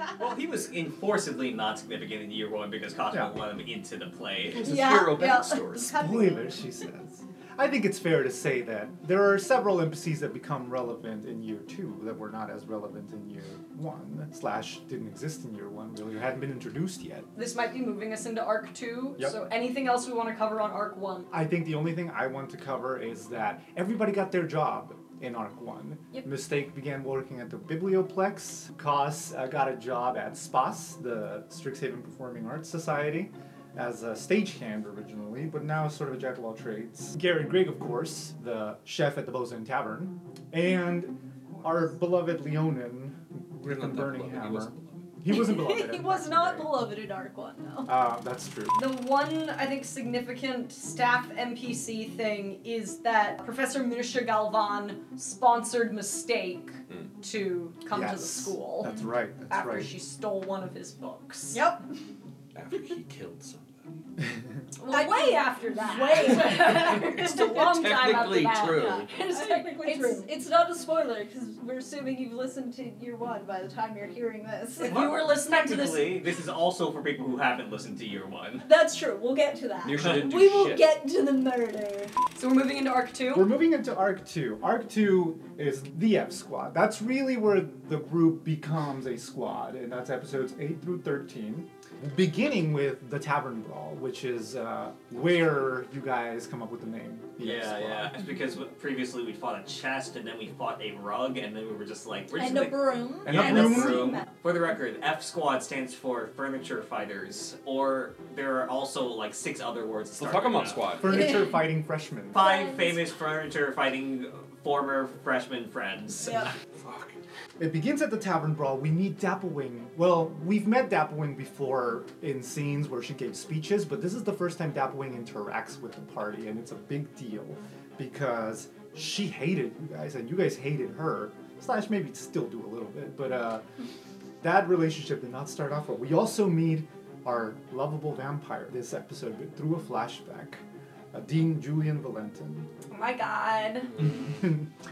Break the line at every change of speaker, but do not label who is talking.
Well, he was enforcedly not significant in year one because Cosmo
Yeah.
let him into the play.
It's a
Yeah,
hero
yeah.
backstory.
Spoiler, she says. I think it's fair to say that there are several NPCs that become relevant in year two that were not as relevant in year one, slash didn't exist in year one, really, or hadn't been introduced yet.
This might be moving us into arc two.
Yep.
So anything else we want to cover on arc one?
I think the only thing I want to cover is that everybody got their job in Arc 1.
Yep.
Mistake began working at the Biblioplex. Koss uh, got a job at SPAS, the Strixhaven Performing Arts Society, as a stagehand originally, but now is sort of a jack of all trades. Gary Grigg, of course, the chef at the Bosun Tavern, and our beloved Leonin, Griffin
Not that
Burning
beloved. He
Hammer.
wasn't beloved.
He wasn't beloved.
he was not beloved in Arc One though.
Uh, that's true.
The one I think significant staff NPC thing is that Professor Minisha Galvan sponsored Mistake to come to the
Yes.
school
That's right. That's
after
right.
she stole one of his books.
Yep.
After he killed somebody.
Well,
I-
way after that.
Way.
it's a long time after
Technically
that.
true.
yeah. It's technically
it's,
true.
It's not a spoiler because we're assuming you've listened to year one by the time you're hearing this.
If you were listening to this
Technically, this is also for people who haven't listened to year one.
That's true. We'll get to that.
Nearly didn't do
we will
shit.
get to the murder.
So we're moving into arc two.
We're moving into Arc 2. Arc 2 is the F Squad. That's really where the group becomes a squad, and that's episodes 8 through 13. Beginning with the Tavern Brawl, which is uh, where you guys come up with the name. The F
Yeah,
Squad.
yeah. It's because w- previously we fought a chest, and then we fought a rug, and then we were just like, we're just
And a
gonna-
broom.
And
Yeah,
a
and
broom.
For the record, F Squad stands for Furniture Fighters, or there are also like six other words.
Well,
Start
fuck him
with
up,
F.
squad.
Furniture fighting freshmen.
Five
Friends.
famous furniture fighting former freshman friends.
Yep.
Fuck.
It begins at the Tavern Brawl. We meet Dapplewing. Well, we've met Dapplewing before in scenes where she gave speeches, but this is the first time Dapplewing interacts with the party, and it's a big deal because she hated you guys, and you guys hated her. Slash, maybe still do a little bit, but uh, that relationship did not start off well. We also meet our lovable vampire this episode but through a flashback. Uh, Dean Julian Valentin.
Oh my god. Mm-hmm.